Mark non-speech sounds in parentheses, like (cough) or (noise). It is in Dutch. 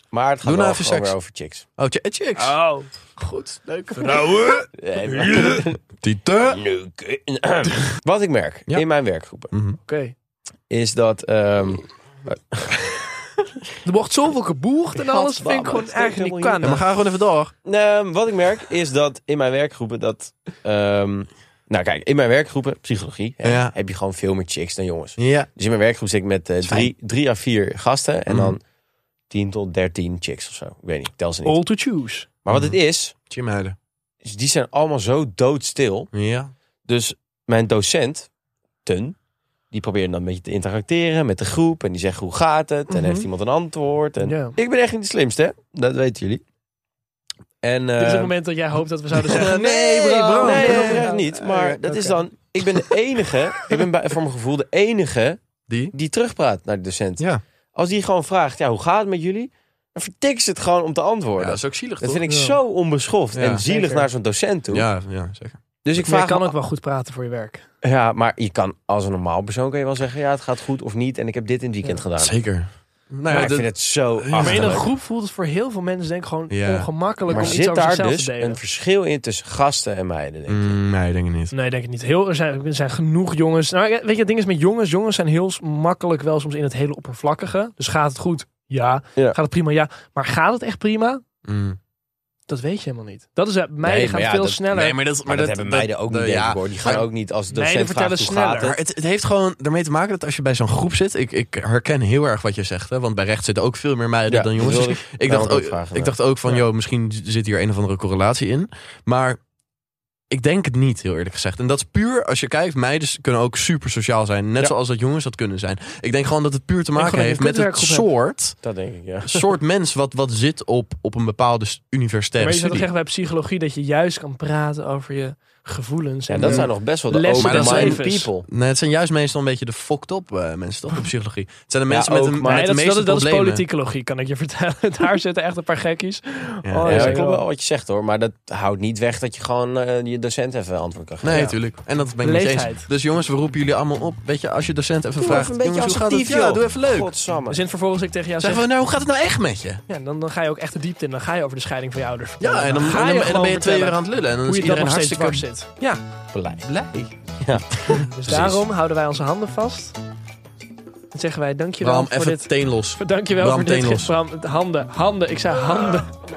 Maar het gaat Doe nou wel even gewoon seks. weer over chicks. Oh, ch- eh, chicks. Oh. goed. Leuk. Vrouwen. Nee, maar- (laughs) Tieten. Leuk. Eh, (clears throat) Wat ik merk Ja. in mijn werkgroepen Mhm. Oké. is dat... ehm, Er wordt zoveel geboerd en alles. vind ik gewoon Godverdamme, echt het niet is kan. Ja, maar ga gewoon even door. Nou, wat ik merk is dat in mijn werkgroepen dat. ehm, nou, kijk, in mijn werkgroepen, psychologie, hè, Ja. heb je gewoon veel meer chicks dan jongens. Ja. Dus in mijn werkgroep zit ik met eh, fijn. Mhm. drie, drie à vier gasten. En dan 10 tot 13 chicks of zo. Ik weet niet, ik tel ze Oh. niet. All to choose. Maar wat het is, Jim Heiden. is die zijn allemaal zo doodstil. Ja. Dus mijn docent, Tun, die probeerde dan een beetje te interacteren met de groep. En die zegt, hoe gaat het? En Mhm. heeft iemand een antwoord? En Ja. Ik ben echt niet de slimste, hè? Dat weten jullie. En, Dit is eh, het moment dat jij hoopt dat we (laughs) zouden zeggen... Nee, bro. Nee, Nee, nee, bro. nee, Eh, niet. Maar dat is dan... Ik ben de enige, (laughs) ik ben bij, voor mijn gevoel de enige Die? die terugpraat naar de docent. Ja. Als die gewoon vraagt, ja, hoe gaat het met jullie? Dan vertikt ze het gewoon om te ja. antwoorden. Oh, Dat dat, is ook zielig, vind ik Ja. zo onbeschoft Ja, en zielig zeker. naar zo'n docent toe. Ja, ja, zeker. Dus ik Maar vraag je kan me- ook wel goed praten voor je werk. Ja, maar je kan als een normaal persoon kan je wel zeggen, ja, het gaat goed of niet. En ik heb dit in het weekend gedaan. Zeker. Nou Maar ja, ik dat- vind het zo Maar in een achterlijk. groep voelt het voor heel veel mensen denk ik gewoon Ja. ongemakkelijk Maar om iets zit over daar zichzelf dus te delen. een verschil in tussen gasten en meiden? Denk ik? Mm, nee, ik denk het niet. Nee, denk ik niet. Heel, er, zijn, er zijn genoeg jongens. Nou, weet je, het ding is met jongens. Jongens zijn heel s- makkelijk wel soms in het hele oppervlakkige. Dus gaat het goed? Ja. Ja. Gaat het prima? Ja. Maar gaat het echt prima? Mm. Dat weet je helemaal niet. Dat is eh, het. Meiden Nee, maar gaan ja, veel dat- sneller. maar dat, Maar, dat, hebben meiden ook niet, dat- denk ja. ik, hoor. Die gaan Maar- ook niet als de Meiden docent vertellen vraagt hoe gaat sneller. Maar het. het, het heeft gewoon ermee te maken dat als je bij zo'n groep zit... Ik, ik herken heel erg wat je zegt, hè. Want bij recht zitten ook veel meer meiden Ja, dan dat jongens. wilde Dus ik, dacht daarom ook, ook vragen, ik ja. dacht ook van, Ja. joh, misschien z- zit hier een of andere correlatie in. Maar ik denk het niet, heel eerlijk gezegd. En dat is puur, als je kijkt, meiden kunnen ook super sociaal zijn. Net Ja. zoals dat jongens dat kunnen zijn. Ik denk gewoon dat het puur te gewoon maken een heeft met het kutwerkgroep soort... (laughs) Dat denk ik, ja. soort mens wat, wat zit op, op een bepaalde s- universitaire Maar je zou toch studie. zeggen bij psychologie dat je juist kan praten over je gevoelens. Ja, en dat Mm. je- zijn nog best wel de Lessen open des minded levens. people. Nee, het zijn juist meestal een beetje de fucked up eh, mensen, toch? De psychologie. Het zijn de Ja, mensen met, ook, de- maar- met Nee, de dat, is- dat, meeste is- dat is problemen. politieke logiek, kan ik je vertellen. (laughs) Daar zitten echt een paar gekkies. Ja. Oh, Ja, ja, dat klopt wel. wel wat je zegt hoor, maar dat houdt niet weg dat je gewoon eh, je docent even antwoord kan geven. Nee, Ja. natuurlijk. En dat ben ik niet eens. Leeftijd. Dus jongens, we roepen jullie allemaal op. Weet je, als je docent even Doe vraagt. even een beetje jongens, hoe gaat het? assertief, joh. Ja, doe even leuk. Godsamme. Dus in vervolgens ik tegen jou zeg, Zeggen we, nou, hoe gaat het nou echt met je? ja, dan, dan ga je ook echt de diepte in. Dan ga je over de scheiding van je ouders Ja, vertellen. en dan, en ga dan, en dan gewoon ben je twee uur vertellen aan het lullen. En dan Hoe je is dat iedereen nog steeds hartstikke dwars zit. Ja, Beleid. blij. Dus daarom houden wij onze handen vast. En zeggen wij dankjewel Bram, voor even dit. (laughs) teen los. Dankjewel Bram voor dit Tenos. gift, Bram. Het- Handen, handen. Ik zei handen.